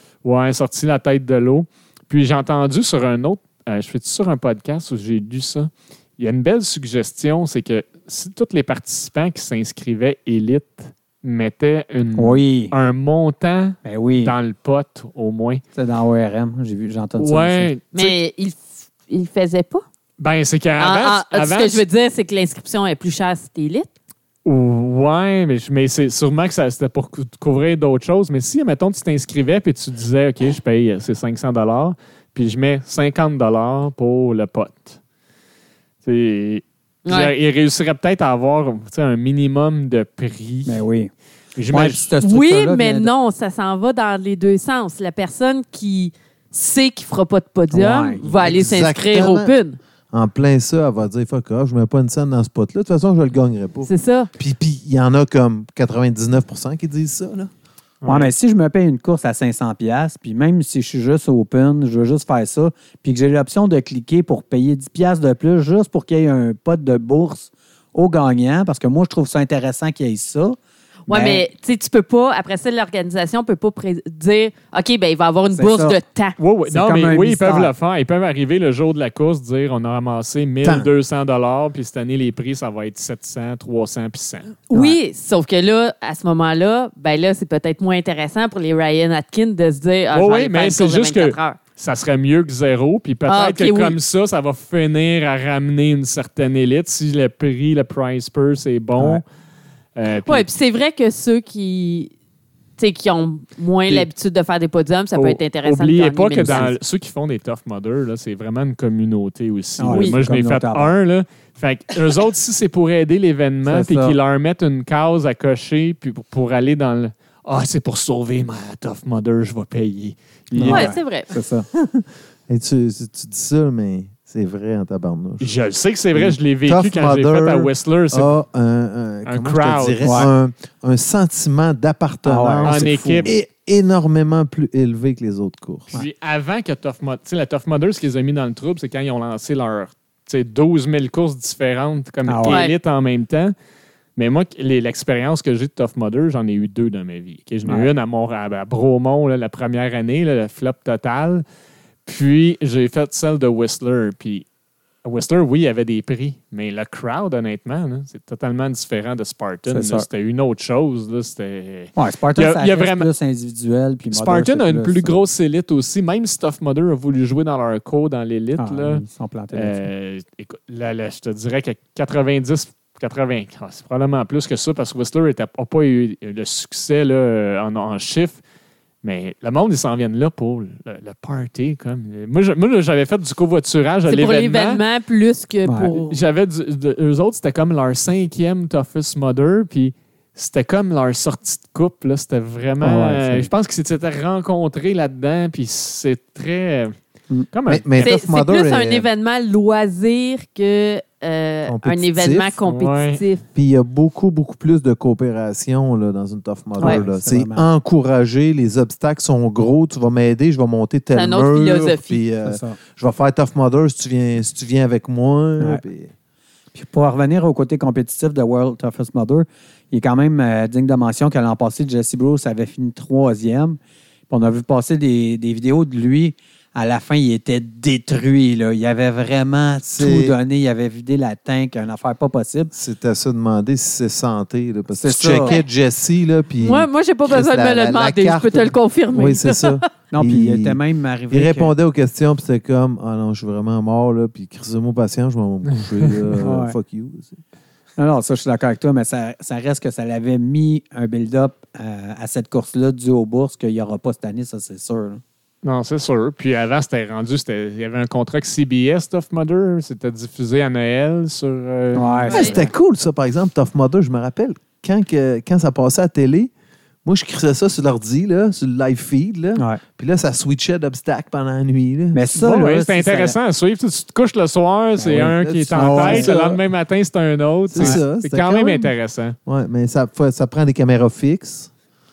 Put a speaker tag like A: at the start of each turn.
A: Ouais, sorti la tête de l'eau. Puis j'ai entendu sur un autre, euh, je fais sur un podcast où j'ai lu ça. Il y a une belle suggestion, c'est que si tous les participants qui s'inscrivaient élite mettaient une,
B: Oui.
A: un montant
B: Ben oui.
A: dans le pot au moins.
B: C'est dans ORM. J'ai vu, j'ai entendu ça. aussi.
A: Ouais. tu sais,
C: Mais il f- il le faisait pas.
A: Ben c'est qu'avant,
C: Ah, ah,
A: avant,
C: ce que je veux dire, c'est que l'inscription est plus chère si t'es élite.
A: Ouais, mais, je- mais c'est sûrement que ça c'était pour cou- couvrir d'autres choses. Mais si, mettons, tu t'inscrivais puis tu disais, OK, je paye euh, ces 500 dollars, puis je mets 50 dollars pour le pote. C'est-
C: Ouais.
A: Il il réussirait peut-être à avoir tu sais, un minimum de prix.
B: Ben oui. Ouais,
A: J'imagine-
B: puis cette
C: Oui,
B: structure-là
C: mais
B: vient de-
C: non, ça s'en va dans les deux sens. La personne qui sait qu'il ne fera pas de podium
B: Ouais,
C: va aller s'inscrire au
D: exactement.
C: PUN.
D: En plein ça, elle va dire Fuck off, je mets pas une scène dans ce pot-là. De toute façon, je le gagnerai pas.
C: C'est ça.
D: Puis puis, il y en a comme 99 qui disent ça, là.
B: Ouais, mais si je me paye une course à 500 pièces, puis même si je suis juste open, je veux juste faire ça, puis que j'ai l'option de cliquer pour payer 10 pièces de plus juste pour qu'il y ait un pot de bourse au gagnant parce que moi je trouve ça intéressant qu'il y ait ça.
C: Oui,
B: Ben,
C: mais tu sais, tu peux pas, après ça, l'organisation peut pas pré- dire, OK, ben il va avoir une
B: C'est
C: bourse
B: ça.
C: de temps.
A: Oui, oui.
B: C'est
A: Non,
B: comme
A: mais
B: un
A: oui, ils
B: mystère.
A: peuvent le faire. Ils peuvent arriver le jour de la course, dire on a ramassé 1200 dollars, puis cette année, les prix, ça va être 700, 300, puis 100.
C: Oui, sauf que là, à ce moment-là, ben là, c'est peut-être moins intéressant pour les Ryan Atkins de se dire, ah, je
A: Oui,
C: vais
A: oui,
C: aller faire
A: mais
C: une
A: c'est
C: course de
A: juste que-
C: 24 heures.
A: Ça serait mieux que zéro, puis peut-être
C: Ah, ok,
A: que
C: oui.
A: comme ça, ça va finir à ramener une certaine élite si le prix, le price per, c'est bon.
B: Ouais.
A: Euh, puis-
C: Oui, puis c'est vrai que ceux qui, tu sais, qui ont moins
A: Puis-
C: l'habitude de faire des podiums, ça peut être intéressant. de
A: Oubliez
C: gagner
A: pas que
C: 1000
A: dans le- ceux qui font des Tough Mudder, là, c'est vraiment une communauté aussi.
B: Ah
A: là.
C: oui,
A: Moi, je n'ai fait
B: communautaire.
A: un. Là. Fait que eux autres, si c'est pour aider l'événement
B: C'est
A: puis
B: ça.
A: qu'ils leur mettent une case à cocher puis pour, pour aller dans le. Ah, c'est pour sauver ma Tough Mudder, je vais payer. Il-
C: Ouais, c'est vrai.
B: C'est ça.
D: Et tu, tu- tu dis ça, mais c'est vrai en tabarnouche.
A: Je le sais que c'est vrai, je l'ai vécu
D: Tough
A: quand j'ai fait
D: Mudder
A: à Whistler. c'est-
D: Ah, un, un,
A: Un
D: comment je te
A: crowd.
D: dirais,
B: Ouais.
D: un, un sentiment
B: Ah
D: d'appartenance
B: ouais,
A: en
B: c'est fou.
A: équipe.
D: est énormément plus élevé que les autres courses.
A: Puis avant que Tough Mudder, tu sais, la Tough Mudder, ce qu'ils ont mis dans le trouble, c'est quand ils ont lancé leurs tu sais, 12 000 courses différentes comme
B: Ah
C: ouais.
A: élite en même temps. Mais moi, les- l'expérience que j'ai de Tough Mudder, j'en ai eu deux dans ma vie. Ok, J'en ai eu
B: Ouais.
A: une à, Mont- à- à Bromont là, la première année, là, le flop total. Puis j'ai fait celle de Whistler. Puis à Whistler, oui, il y avait des prix, mais le crowd, honnêtement, là, c'est totalement différent de Spartan.
B: C'est
A: là.
B: ça.
A: C'était une autre chose. là, C'était.
B: Ouais, Spartan,
A: Il y a-
B: ça
A: il y a
B: reste
A: vraiment-
B: plus individuel. Puis
A: Spartan
B: Mother,
A: a
B: c'est
A: une plus
B: ça.
A: grosse élite aussi. Même si Tough Mudder a voulu jouer dans leur co dans l'élite,
B: Ah,
A: là,
B: Ils sont plantés là-dessus.
A: euh, écoute, là, là, je te dirais que 90, 80, ah, c'est probablement plus que ça parce que Whistler n'a pas eu le succès là, euh, en, en chiffres. Mais le monde, ils s'en viennent là pour le, le party. Comme. Moi, je- moi, là, j'avais fait du covoiturage à
C: C'est pour
A: l'événement.
C: l'événement plus que
B: Ouais.
C: pour.
A: J'avais du- de- eux autres, c'était comme leur cinquième Toughest Mother, puis c'était comme leur sortie de couple. là. C'était vraiment.
B: Ah ouais, c'est-
A: euh, je pense qu'ils s'étaient rencontrés là-dedans, puis c'est très.
B: Mm.
A: Comme un-
D: Mais, mais
C: C'est
D: Tough
C: c'est
D: Mother
C: plus un
D: est-
C: événement loisir que euh, un
D: Compétitif.
C: événement compétitif.
D: Puis il y a beaucoup, beaucoup plus de coopération là, dans une Tough Mudder.
C: Ouais,
D: là.
B: c'est
D: c'est
B: vraiment-
D: encourager, les obstacles sont gros, tu vas m'aider, je vais monter tel
C: C'est une autre
D: mur,
C: philosophie.
D: puis, euh,
B: C'est ça.
D: je vais faire Tough Mudder si tu viens, si tu viens avec moi.
B: Ouais.
D: puis-
B: Puis pour revenir au côté compétitif de World Toughest Mother, il est quand même euh, digne de mention que l'an passé, Jesse Bruce avait fini troisième. Puis on a vu passer des, des vidéos de lui. À la fin, il était détruit. Là. Il avait vraiment tout
D: C'est-
B: donné. Il avait vidé la tank, une affaire pas possible.
D: C'est à se demander si c'est santé. là, parce que
B: C'est
D: tu
B: ça.
D: checkais Jesse, là, puis...
C: Moi, moi j'ai pas
D: Chris,
C: besoin de
D: la-
C: me
D: la-
C: le
D: la
C: demander. Je
D: carte-
C: peux te le confirmer.
D: Oui, c'est ça.
B: Non, puis il
D: Il-
B: était même arrivé.
D: Il
B: que-
D: répondait aux questions, puis c'était comme « Ah non, je suis vraiment mort, là, puis crisez-moi patient, je m'en vais me coucher, là,
B: Ouais.
D: fuck you. »
B: Non, non, ça, je suis d'accord avec toi, mais ça, ça reste que ça l'avait mis un build-up euh, à cette course-là dû aux bourses qu'il n'y aura pas cette année, ça, c'est sûr. là.
A: Non, c'est sûr. Puis avant, c'était rendu. c'était- Il y avait un contrat avec CBS, Tough Mudder. C'était diffusé à Noël sur. euh,
B: Ouais,
D: Ouais, c'était cool, ça, par exemple, Tough Mudder. Je me rappelle, quand, que, quand ça passait à la télé, moi, je crissais ça sur l'ordi, là, sur le live feed. Là,
B: Ouais.
D: Puis là, ça switchait d'obstacle pendant la nuit. Là.
B: Mais ça,
A: Ouais,
B: là,
A: c'était
B: si ça-
A: intéressant à suivre. Tu, tu te couches le soir, c'est
D: oui.
A: un
D: Là,
A: qui est
D: tu-
A: en
D: Ah ouais.
A: tête. Le lendemain matin, c'est un autre.
D: C'est ça,
A: C'est
D: c'était
A: quand
D: quand
A: même
D: même-
A: intéressant.
D: Ouais, mais ça, fa- ça prend des caméras fixes.